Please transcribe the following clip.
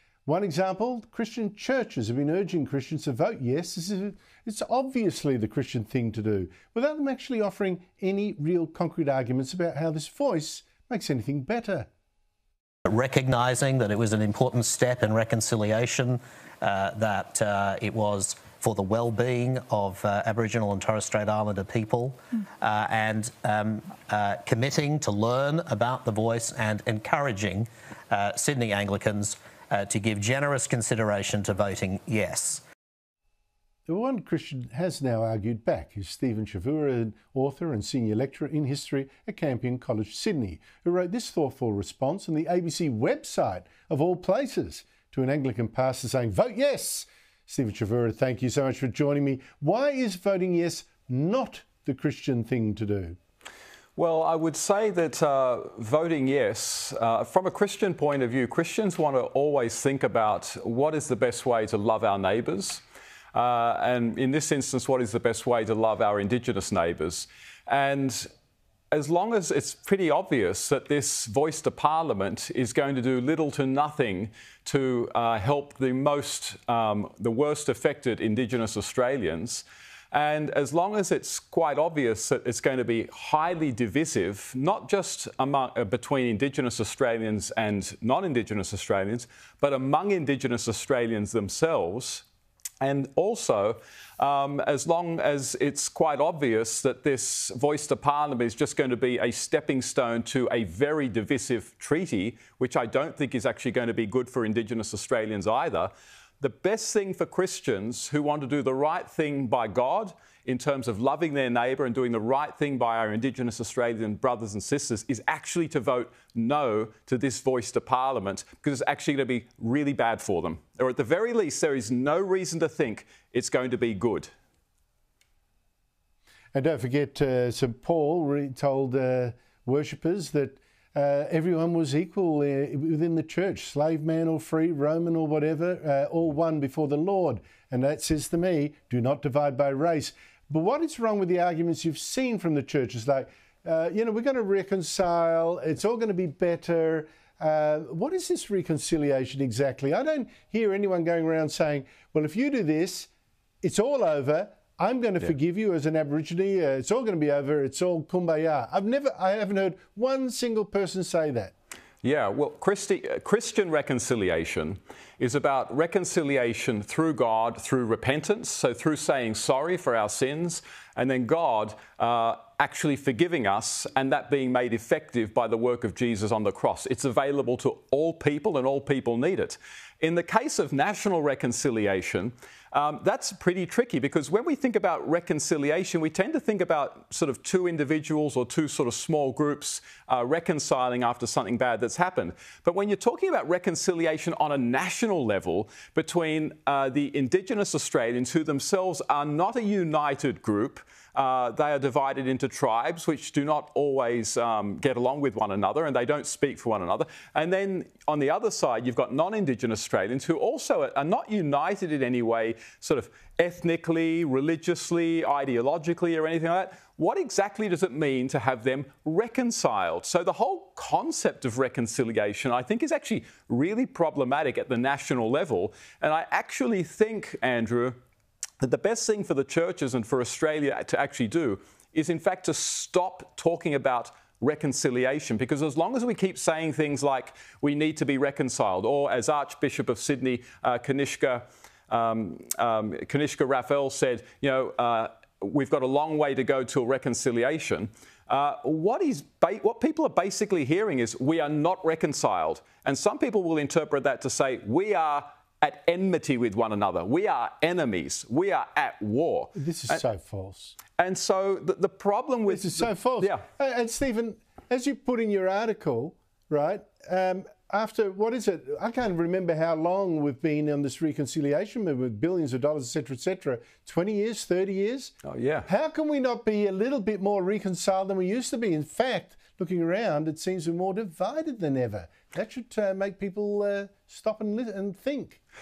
One example Christian churches have been urging Christians to vote yes. It's obviously the Christian thing to do, without them actually offering any real concrete arguments about how this voice makes anything better. Recognising that it was an important step in reconciliation, uh, that uh, it was for the well-being of uh, Aboriginal and Torres Strait Islander people, mm. and um, uh, committing to learn about the voice and encouraging uh, Sydney Anglicans uh, to give generous consideration to voting yes. The one Christian has now argued back is Stephen Chavura, an author and senior lecturer in history at Campion College, Sydney, who wrote this thoughtful response on the ABC website, of all places, to an Anglican pastor saying, Vote yes! Stephen Chavura, thank you so much for joining me. Why is voting yes not the Christian thing to do? Well, I would say that uh, voting yes, uh, from a Christian point of view, Christians want to always think about what is the best way to love our neighbours. Uh, and in this instance, what is the best way to love our Indigenous neighbours? And as long as it's pretty obvious that this voice to Parliament is going to do little to nothing to uh, help the most, um, the worst affected Indigenous Australians, and as long as it's quite obvious that it's going to be highly divisive, not just among, uh, between Indigenous Australians and non Indigenous Australians, but among Indigenous Australians themselves, and also, um, as long as it's quite obvious that this voice to Parliament is just going to be a stepping stone to a very divisive treaty, which I don't think is actually going to be good for Indigenous Australians either, the best thing for Christians who want to do the right thing by God in terms of loving their neighbour and doing the right thing by our Indigenous Australian brothers and sisters is actually to vote no to this voice to Parliament because it's actually going to be really bad for them. Or at the very least, there is no reason to think it's going to be good. And don't forget, uh, St Paul told uh, worshippers that uh, everyone was equal uh, within the church, slave man or free, Roman or whatever, uh, all one before the Lord. And that says to me, do not divide by race. But what is wrong with the arguments you've seen from the churches? Like, uh, you know, we're going to reconcile, it's all going to be better. Uh, what is this reconciliation exactly? I don't hear anyone going around saying, well, if you do this, it's all over I'm going to yeah. forgive you as an Aborigine. Uh, it's all going to be over. It's all kumbaya. I've never, I haven't heard one single person say that. Yeah, well, Christi- uh, Christian reconciliation is about reconciliation through God, through repentance, so through saying sorry for our sins, and then God uh, actually forgiving us and that being made effective by the work of Jesus on the cross. It's available to all people, and all people need it. In the case of national reconciliation, um, that's pretty tricky because when we think about reconciliation, we tend to think about sort of two individuals or two sort of small groups uh, reconciling after something bad that's happened. But when you're talking about reconciliation on a national level between uh, the Indigenous Australians, who themselves are not a united group, uh, they are divided into tribes which do not always um, get along with one another and they don't speak for one another. And then on the other side, you've got non Indigenous Australians who also are not united in any way, sort of ethnically, religiously, ideologically, or anything like that. What exactly does it mean to have them reconciled? So, the whole concept of reconciliation, I think, is actually really problematic at the national level. And I actually think, Andrew, that the best thing for the churches and for Australia to actually do is, in fact, to stop talking about reconciliation. Because as long as we keep saying things like we need to be reconciled, or as Archbishop of Sydney, uh, Kanishka, um, um, Kanishka Raffel said, you know, uh, we've got a long way to go to a reconciliation. Uh, what, is what people are basically hearing is we are not reconciled. And some people will interpret that to say we are at enmity with one another. We are enemies. We are at war. This is and, so false. And so the, the problem with this is so false. Yeah. And Stephen, as you put in your article, right? Um, after what is it? I can't remember how long we've been on this reconciliation movement with billions of dollars, etc., etc. Twenty years, thirty years. Oh yeah. How can we not be a little bit more reconciled than we used to be? In fact, looking around, it seems we're more divided than ever. That should uh, make people uh, stop and, and think.